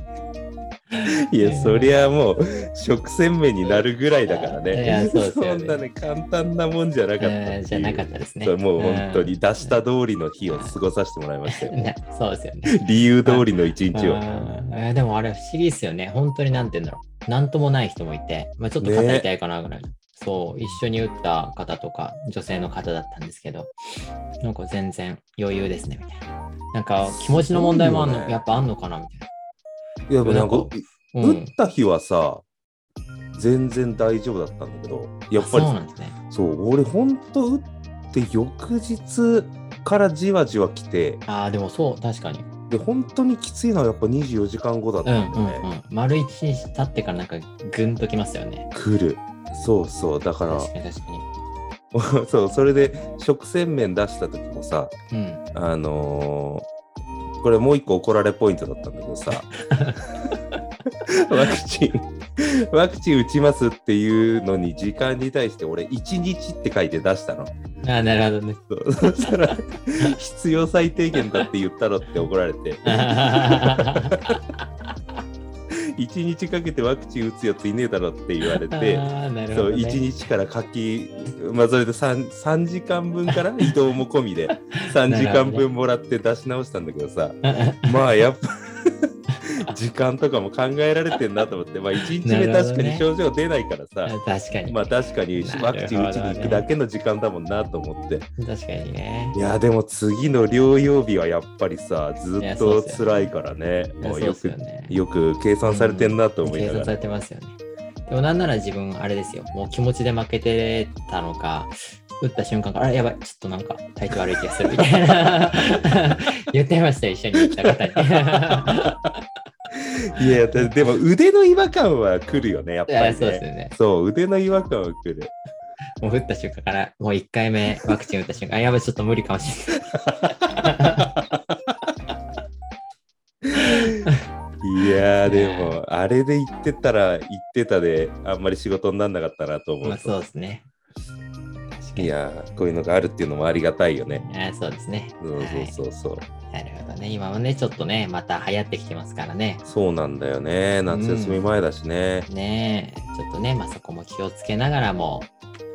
いやそりゃもう食洗面になるぐらいだからいやねそうですよねんなね簡単なもんじゃなかったってういんうじゃなかったですね。そうもう本当うんに出した通りの日を過ごさせてもらいましたよ。なそうですよね。理由通りの一日を。うんえーでもあれ不思議ですよね。本当になんて言うんだろう。なんともない人もいて、まあ、ちょっと肩痛いかなぐらい、そう、一緒に打った方とか、女性の方だったんですけど、なんか全然余裕ですね、みたいな。なんか気持ちの問題もあんその、うよねやっぱあんのかな、みたいいやでもなんか、なんかな。う打っん。た日はさ、全然大丈夫だったんだけど、やあっそぱうりなんですね。そう俺本当打って翌日からじわじわ来て、ああ、でもそう、確かに。で本当にきついのはやっぱ24時間後だっうんうたんだよね。んうん。丸一日経ってからなんかぐんときますよね。来る。そうそうだか確ら かに確かそうそれで食洗面出した時もさに。うん。あのーこれもう一個怒られポイントだったんだけどさワクチンワクチン打ちますっていうのに時間に対して俺1日って書いて出したのうんあ、なるほどね。そうそしたら必要最低限だって言ったろって怒られて1日かけてワクチン打つやついねえだろって言われて あーなるほそどね、う1日から書き、まあ、それで 3, 3時間 分から移動も込みで3時間分もらって出し直したんだけ どさまあやっぱ 時間とかも考えられてんなと思って、まあ、1日なるほど目ね確かに症状出ないからさ、確かに。まあ確かにワクチン打ちに行くだけの時間だもんなと思って、確かにねい。やでも次の療養日はやっぱりさずいっやそうっとすよね辛いからねそもううでよすくよね。よく計算されてんなと思い計算ながさら、れてますよね。でもなんなら自分、あれですよ。もう気持ちで負けてたのか、打った瞬間から、あれやばい、ちょっとなんか体調悪い気がするみたいな。 言ってましたよ、一緒に行った方に。いやででも腕の違和感は来るよねやっいぱりやねそうですよね。そう腕の違和感は来るもう打った瞬間から、もう1回目、ワクチン打った瞬間、あ、やばい、ちょっと無理かもしれない。いやーでもあれで言ってたら言ってたであんまり仕事にならなかったなと思まあうと、そうですね。確かに。いやーこういうのがあるっていうのもありがたいよねあそうですね。そうはいそうそうそう、なるほどね。今もね、ちょっとね、また流行ってきてますからね。そうなんだよね夏休み前だしね、ねえ、ちょっとね、まあ、そこも気をつけながらも、